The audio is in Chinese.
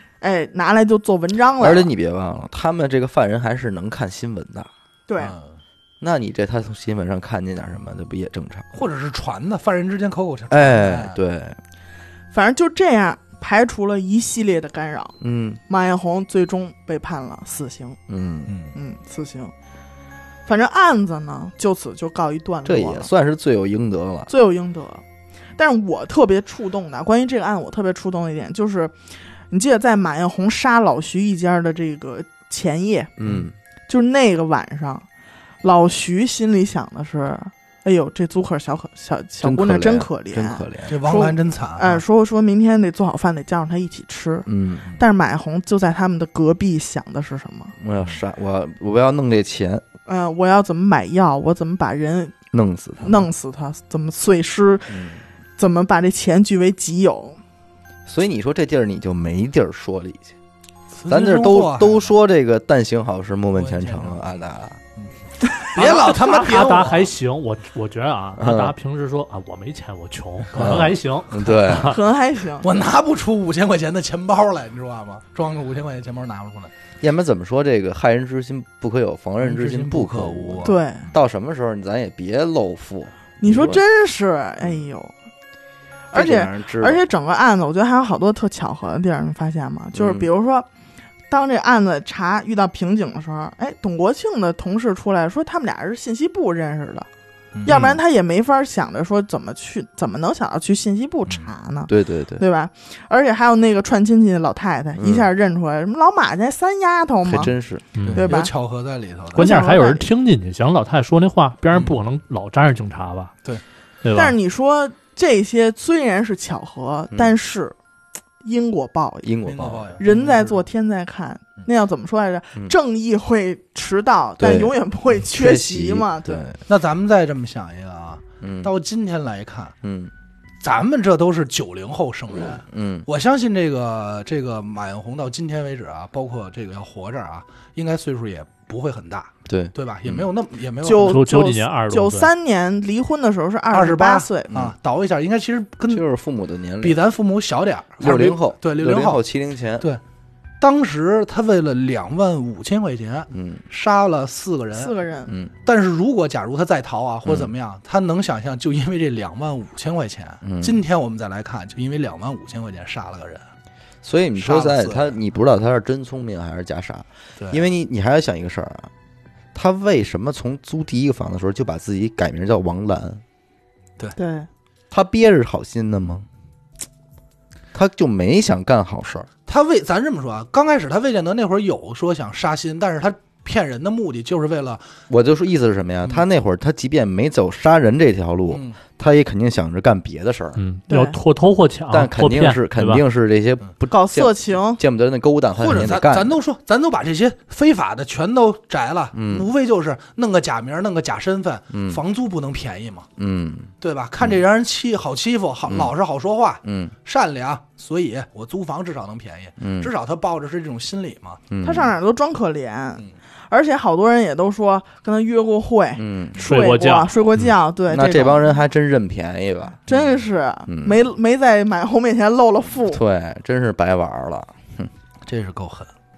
哎，拿来就做文章了。而且你别忘了，他们这个犯人还是能看新闻的，对，嗯那你这他从新闻上看见点什么，这不也正常？或者是传的，犯人之间口口相传。哎，，对，反正就这样排除了一系列的干扰，嗯马艳红最终被判了死刑。嗯，嗯，嗯，死刑。反正案子呢，就此就告一段这落也了，算是罪有应得了。罪有应得。但是我特别触动的，关于这个案，我特别触动的一点就是，你记得在马艳红杀老徐一家的这个前夜，嗯，就是那个晚上，老徐心里想的是：“哎呦，这租客小可小小真姑娘真可怜，真可怜。这王兰真惨啊。哎，说说明天得做好饭，得叫上她一起吃。嗯，但是马红就在他们的隔壁想的是什么？我要杀我，我要弄这钱，嗯、我要怎么买药？我怎么把人弄死他。弄死他？怎么碎尸？嗯，怎么把这钱据为己有？所以你说这地儿你就没地儿说理去。慈禧咱这儿中都祸都说这个但行好事，莫问前莫程问前程啊，阿达。 别老他妈点阿我，达还行，我我觉得啊，嗯阿达平时说啊我没钱，我穷，可能还行。嗯，对，可能还行。我拿不出五千块钱的钱包来，你知道吗？装个五千块钱钱包拿不出来。要么怎么说这个害人之心不可有，防人之心不可防人之心无不可无。对，到什么时候咱也别露富，啊你说真是，哎呦！而这且让人知道而且整个案子，我觉得还有好多特巧合的地儿，你发现吗？就是嗯比如说，当这案子查遇到瓶颈的时候，哎，董国庆的同事出来说他们俩是信息部认识的，嗯要不然他也没法想着说怎么去，怎么能想到去信息部查呢？对对对，对吧？而且还有那个串亲戚的老太太，嗯一下认出来，什么老马家三丫头还嘛，真是。嗯对吧有巧合在里头的。关键是还有人听进去，想老太太说那话，边上不可能老站着警察吧？对，对但是吧？你说这些虽然是巧合，嗯但是嘖因果报应，因果因果报报应，人在做天在看嗯，那要怎么说来着？嗯正义会迟到，但对永远不会缺席嘛。对，，那咱们再这么想一个啊，嗯，到今天来看，嗯咱们这都是九零后生人。嗯我相信这个这个马艳红到今天为止啊，包括这个要活着啊，应该岁数也不会很大，对，对吧？嗯也没有那么、也没有九九九九几年二十九多岁三年离婚的时候是十28八岁，啊，倒一下，应该其实跟就是父母的年龄嗯比咱父母小点儿，六零后，对六60零后七零前，对当时他为了两万五千块钱嗯杀了四个人，四个人。嗯但是如果假如他再逃啊，或者怎么样，他能想象，就因为这两万五千块钱，嗯，今天我们再来看，就因为两万五千块钱杀了个人，所以你说杀了在四他，个你不知道他是真聪明还是假傻，对，因为你你还要想一个事儿啊，他为什么从租第一个房的时候就把自己改名叫王兰？对，他憋着好心的吗？他就没想干好事儿，他为咱这么说啊，刚开始他魏建德那会儿有说想杀心，但是他骗人的目的就是为了，我就说意思是什么呀？嗯他那会儿他即便没走杀人这条路，嗯，他也肯定想着干别的事儿，嗯，对要或偷或抢，啊但肯或定骗是肯。对吧定是这些嗯不搞色情，见不嗯得那勾当，他或肯者定咱得干。咱都说，咱都把这些非法的全都摘了，嗯无非就是弄个假名，弄个假身份，嗯房租不能便宜嘛，嗯对吧？看这让人欺好欺负，好、嗯老实好说话，嗯善良，所以我租房至少能便宜，嗯，至少他抱着是这种心理嘛，嗯他上哪儿都装可怜嗯，而且好多人也都说跟他约过会，嗯，睡睡过觉睡过觉，对，那这这种帮人还真认便宜吧？真是嗯没没在马红面前露了富。对，真是白玩儿了。这是够狠。